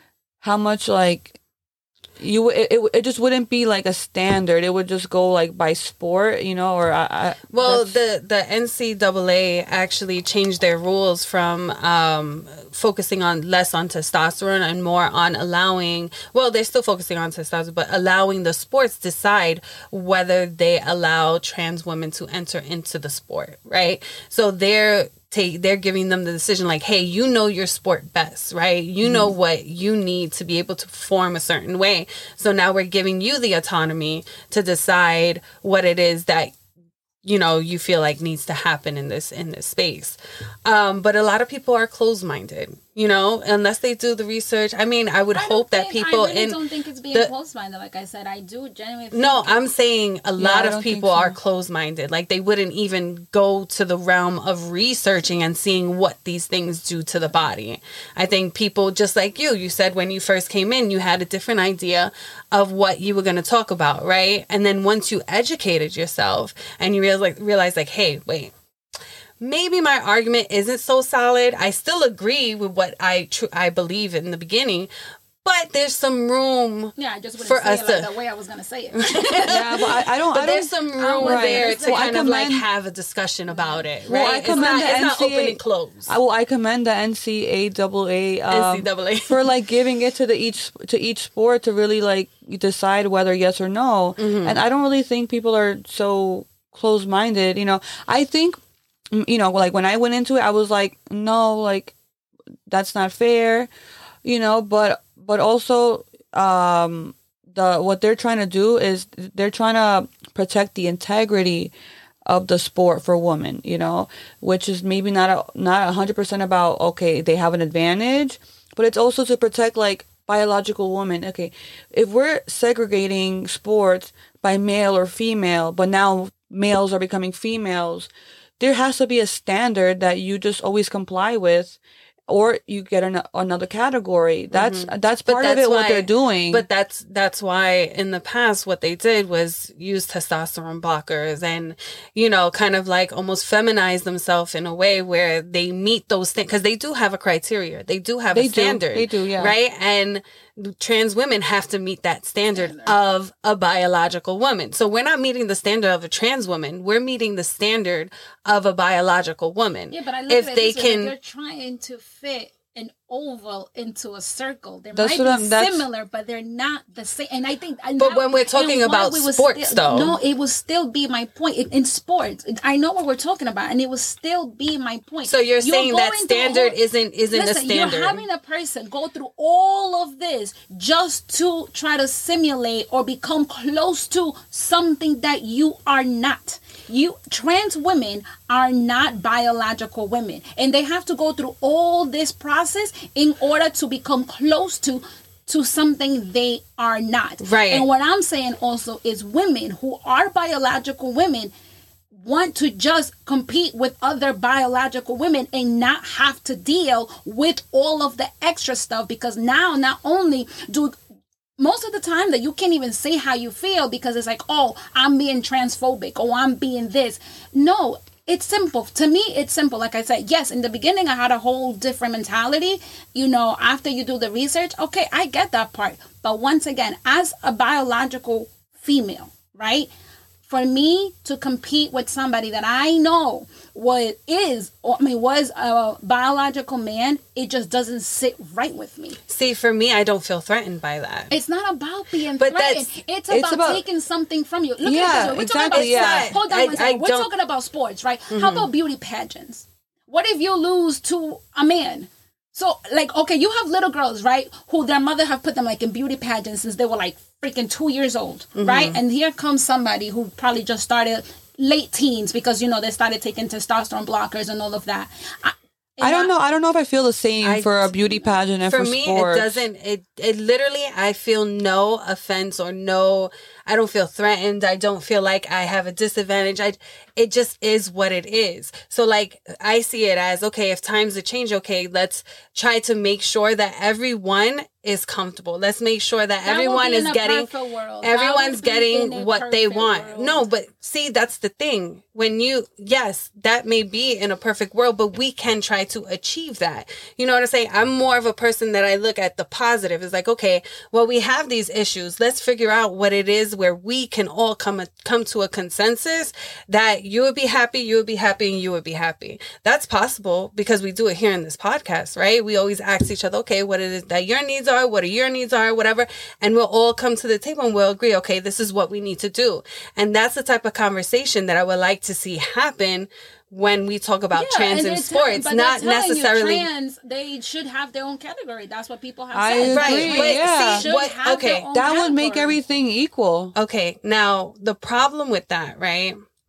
how much like you it, it, it just wouldn't be like a standard. It would just go like by sport you know or I, I Well, the the NCAA actually changed their rules from um, focusing on less on testosterone and more on allowing. Well, they're still focusing on testosterone, but allowing the sports decide whether they allow trans women to enter into the sport, right? So they're take they're giving them the decision like hey you know your sport best right you mm-hmm. know what you need to be able to perform a certain way so now we're giving you the autonomy to decide what it is that you know you feel like needs to happen in this in this space. Um but a lot of people are closed-minded you know unless they do the research i mean i would I don't hope that think- people I really in don't think it's being the- close-minded. Like I said, I do genuinely. no, think I'm saying a lot I of people so. are closed minded. Like they wouldn't even go to the realm of researching and seeing what these things do to the body. I think people just like you, you said when you first came in, you had a different idea of what you were going to talk about, right? And then once you educated yourself and you realize like, realize like, hey, wait, maybe my argument isn't so solid. I still agree with what I tr- I believe in the beginning, but there's some room. Yeah, I just For say us it like to- the way I was gonna say it. yeah, but I, I don't. But I there's don't. some room right. there to Well, kind of like have a discussion about it, right? Well, I it's commend not, the it's not open NCAA and closed. I, well, I commend the NCAA um, NCAA. for like giving it to the each to each sport to really like decide whether yes or no. Mm-hmm. And I don't really think people are so close minded. You know, I think you know like when I went into it, I was like, no, like that's not fair. You know, but but also um the what they're trying to do is they're trying to protect the integrity of the sport for women, you know, which is maybe not a, not hundred percent about okay they have an advantage, but it's also to protect like biological women. Okay, if we're segregating sports by male or female, but now males are becoming females, there has to be a standard that you just always comply with. Or you get an, another category. That's mm-hmm. that's part of it. what they're doing. But that's that's why in the past what they did was use testosterone blockers and you know kind of like almost feminize themselves in a way where they meet those things because they do have a criteria. They do have They a do. standard. They do, yeah. Right, and trans women have to meet that standard of a biological woman. So we're not meeting the standard of a trans woman. We're meeting the standard of a biological woman. Yeah, but I look if at it they this way, can. like they're trying to fit an oval into a circle. They That's might be I'm- similar, but they're not the same. And I think, and But when we're talking about we sports, still- though- no, it will still be my point in, in sports. I know what we're talking about, and it will still be my point. So you're saying that standard all- isn't isn't Listen, a standard. You're having a person go through all of this just to try to simulate or become close to something that you are not. You trans women are not biological women, and they have to go through all this process in order to become close to to something they are not. Right. And what I'm saying also is women who are biological women want to just compete with other biological women and not have to deal with all of the extra stuff because now not only do most of the time that you can't even say how you feel because it's like oh i'm being transphobic or i'm being this no it's simple. To me it's simple. Like i said yes in the beginning i had a whole different mentality. You know after you do the research okay i get that part. But once again as a biological female right for me to compete with somebody that I know what is, or, I mean, was a biological man, it just doesn't sit right with me. See, for me, I don't feel threatened by that. It's not about being But threatened. It's it's about, about- taking something from you. Look Yeah, at this. We're exactly, talking yeah. about Hold on I- one second. I We're don't- talking about sports, right? How mm-hmm. about beauty pageants? What if you lose to a man? So, like, okay, you have little girls, right, who their mother have put them like in beauty pageants since they were like freaking two years old, mm-hmm. right? And here comes somebody who probably just started late teens because you know they started taking testosterone blockers and all of that. I, I don't know. I don't know if I feel the same I- for a beauty pageant and for for, me sports. it doesn't it it literally i feel no offense or no i don't feel threatened i don't feel like i have a disadvantage i it just is what it is so like i see it as okay if times are change okay let's try to make sure that everyone is comfortable. Let's make sure that, That everyone is getting. Everyone's would be in getting what they want. world. no but see that's the thing. When you yes that may be in a perfect world but we can try to achieve that. You know what i'm saying? I'm more of a person that i look at the positive. It's like okay well we have these issues. Let's figure out what it is where we can all come come to a consensus that you would be happy you would be happy and you would be happy. That's possible because we do it here in this podcast right? We always ask each other okay what it is that your needs are what are your needs are whatever and we'll all come to the table and we'll agree okay this is what we need to do and that's the type of conversation that i would like to see happen when we talk about Yeah, trans and in sports but not they're you necessarily trans. They should have their own category. That's what people have I said. agree, Right, but yeah. see, what, okay, own that would make everything equal. Okay, now the problem with that, right?